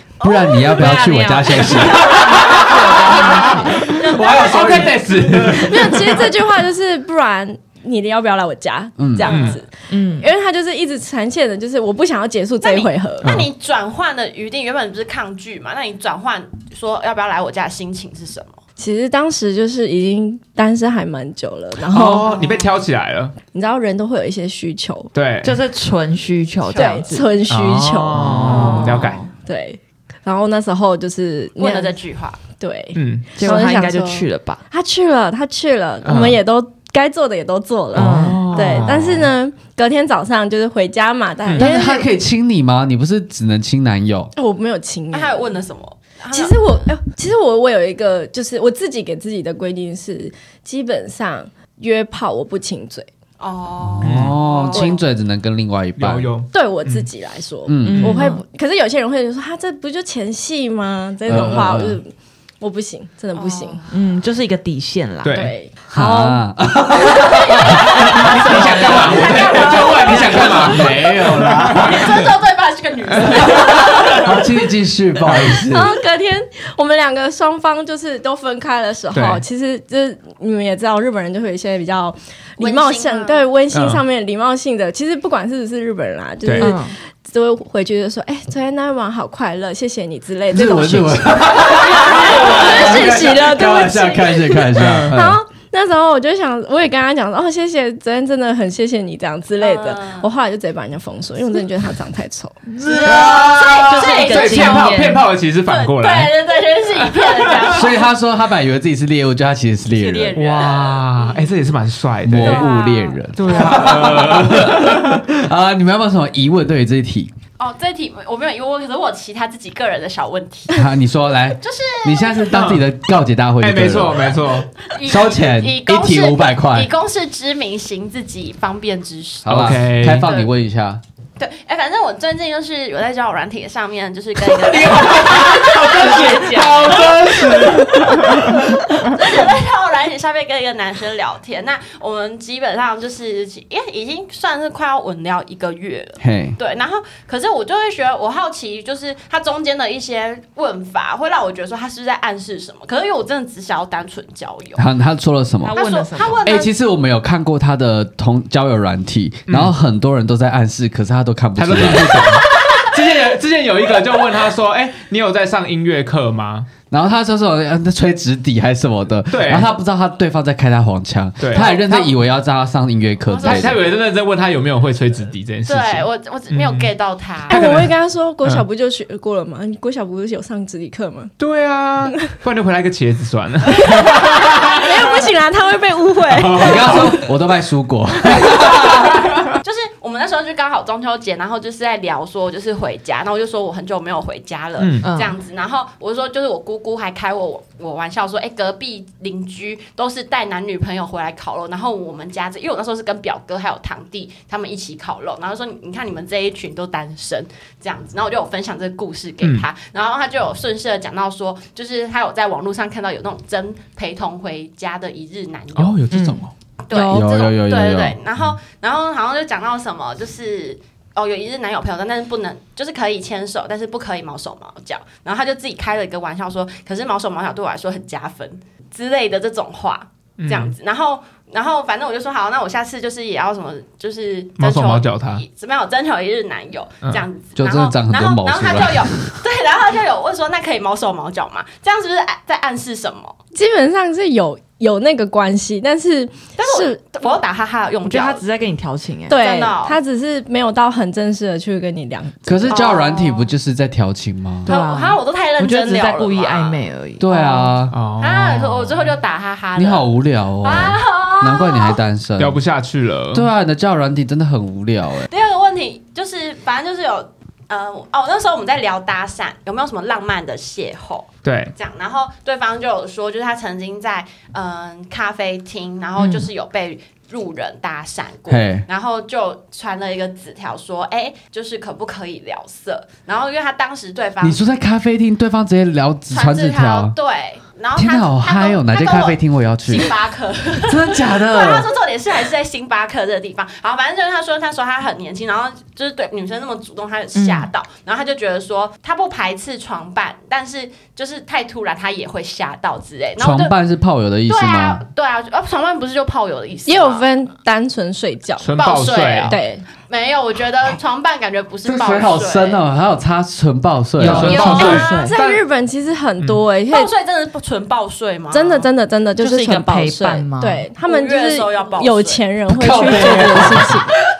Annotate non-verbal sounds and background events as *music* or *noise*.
不然你要不要去我家休息？我还有 s o c r a t 没有，其实这句话就是，不然你要不要来我家？嗯这样子，嗯因为他就是一直呈现的，就是我不想要结束这一回合。那你嗯转换的余地原本不是抗拒嘛？那你转换说要不要来我家的心情是什么？其实当时就是已经单身还蛮久了，然后哦，你被挑起来了，你知道人都会有一些需求，对，就是纯需求这对样，子。纯需求，哦，了解，对。然后那时候就是问了那这样句话，对，嗯，结果他应该所以就我想说去了吧？他去了，他去了，啊嗯我们也都该做的也都做了，哦嗯，哦对。但是呢，隔天早上就是回家嘛，但哦但是他可以亲你吗？你不是只能亲男友？我没有亲那他有欸。问了什么？其实我，哎呦其实我我有一个，就是我自己给自己的规定是，基本上约炮我不亲嘴，哦，嗯哦，亲嘴只能跟另外一半有。有，对我自己来说，嗯，我会不。可是有些人会说，他这不就前戏吗？这种话，嗯嗯嗯我就我不行，真哦的不行。哦嗯，就是一个底线啦。对，对，好，啊， *laughs* 你想干嘛？我就问你想干嘛？没有啦，哦你尊重对方是个女生，好，继续继续，不好意思。然后隔天我们两个双方就是都分开的时候，对其实就是你们也知道，日本人就会有一些比较礼貌性，温馨啊对温馨上面礼貌性的。其实不管是不是日本人啦，就是对嗯，都会回去就说：“哎，昨天那一晚好快乐，谢谢你之类的 *laughs* 这日种文，日讯文息，，这是讯息了，对开玩不笑，起。”开玩笑，开玩笑。然嗯后那时候我就想，我也跟他讲说，哦，谢谢，昨天真的很谢谢你这样之类的。嗯我后来就直接把人家封锁，因为我真的觉得他长得太丑。就是一所个以骗炮骗炮的其实反过来，对对对，就是以骗人家。 *laughs* 所以他说他本来以为自己是猎物，就他其实是猎人，哇，哎，这也是蛮帅的，魔物猎人。对啊，啊，你们有没有什么疑问对于这一题？ *laughs* 哦，这一题我没有疑问，可是我有其他自己个人的小问题，啊，你说来，就是你现在是当自己的告解大会就哎，对了，没错没错，以收钱以公一题示500块以公示之名行自己方便之事。好吧 OK 开放你问一下，对，哎，反正我最近就是有在交友软体上面，就是 *laughs* 跟一个好真实，好真实。 *laughs* 就是在跳软体上面跟一个男生聊天。那我们基本上就是，因为已经算是快要稳聊一个月了。嘿，对，然后可是我就会觉得，我好奇，就是他中间的一些问法，会让我觉得说他是不是在暗示什么？可是因为我真的只想要单纯交友。他他说了什么他？他问说了什他么？问哎、了其实我们有看过他的同交友软体，然后很多人都在暗示，可是他都看不他出说来。之前有之前有一个就问他说：“哎、你有在上音乐课吗然后他说什么呃那吹纸笛还是什么的，对然后他不知道他对方在开他黄腔，对他还认真以为要叫他上音乐课？”之他类他以的。为认真问他有没有会吹纸笛这件事对情。我我没有 get 到他。哎，我会跟他说，国小不就学过了吗？你国小不是有上直理课吗？对啊，不然就回来一个茄子算了。没有，不行啦，他会被误会。你刚刚说我都卖蔬果，就是我们那时候就刚好中秋节，然后就是在聊说就是回家，然后我就说我很久没有回家了，嗯这样子。然后我就说就是我姑姑还开我我玩笑说，哎、隔壁邻居都是带男女朋友回来烤肉，然后我们家这，因为我那时候是跟表哥还有堂弟他们一起烤肉，然后说你你看你们这一群都单身这样子，然后我就有分享这个故事给他，然后他就有顺势的讲到说，就是他有在网络上看到有那种真陪同回家的一日男友，哦，有这种哦，对，有这种有有有对对有对。然后然后好像就讲到什么，就是哦，有一日男友朋友，但是不能，就是可以牵手，但是不可以毛手毛脚。然后他就自己开了一个玩笑说，可是毛手毛脚对我来说很加分之类的这种话，这样嗯子。然后然后反正我就说好，那我下次就是也要什么，就是毛征手求毛脚他一，怎么样？我征求一日男友嗯这样子，就然真的后长很多然后毛然后出他就来有对，然后他就有问说，那可以毛手毛脚吗？这样是不是在暗示什么？基本上是有有那个关系，但是但是是我又打哈哈用 *laughs* 我觉掉得了，他只是在跟你调情哎、对真的哦啊他只是没有到很正式的去跟你聊。可是交友软体不就是在调情吗？对啊哈，我都太认我觉得真只是了在嘛，故意暧昧而已。对啊，哦啊！我最后就打哈哈了。你好无聊哦，难怪你还单身。聊不下去了。对啊，你的交友软体真的很无聊哎。第二个问题就是，反正就是有，呃，哦，那时候我们在聊搭讪，有没有什么浪漫的邂逅？对这样，然后对方就有说，就是他曾经在嗯、咖啡厅，然后就是有被路人搭讪过，嘿然后就传了一个纸条说，哎，就是可不可以聊色？然后因为他当时对方你说在咖啡厅，对方直接聊纸传传纸条，对，然后天他哪，好嗨哦！哪间咖啡？厅我也要他 *laughs* 跟去我星？巴克。真的假嗯对，啊他的？说重点是还是在星巴克这个地方。好，反正就是他说，他说他很年轻，然后就是对女生那么主动，他有嗯吓到，然后他就觉得说他不排斥床伴，但是就是太突然，他也会吓到之类。然后床我就伴是炮友的意思对吗啊？，对啊，啊床伴不是就炮友的意思吗？也有分单纯睡觉，纯爆爆睡睡啊，对，没有？我觉得床伴感觉不是这爆水好深啊。哦，还有擦唇爆睡有哦，纯有爆睡。啊嗯在日本其实很多哎、欸，可以爆睡真的是纯爆睡吗？真的真的真的就就是一个纯报陪税伴吗对他们就五月的是时候要报税有钱人会去做这件事 *laughs* 情，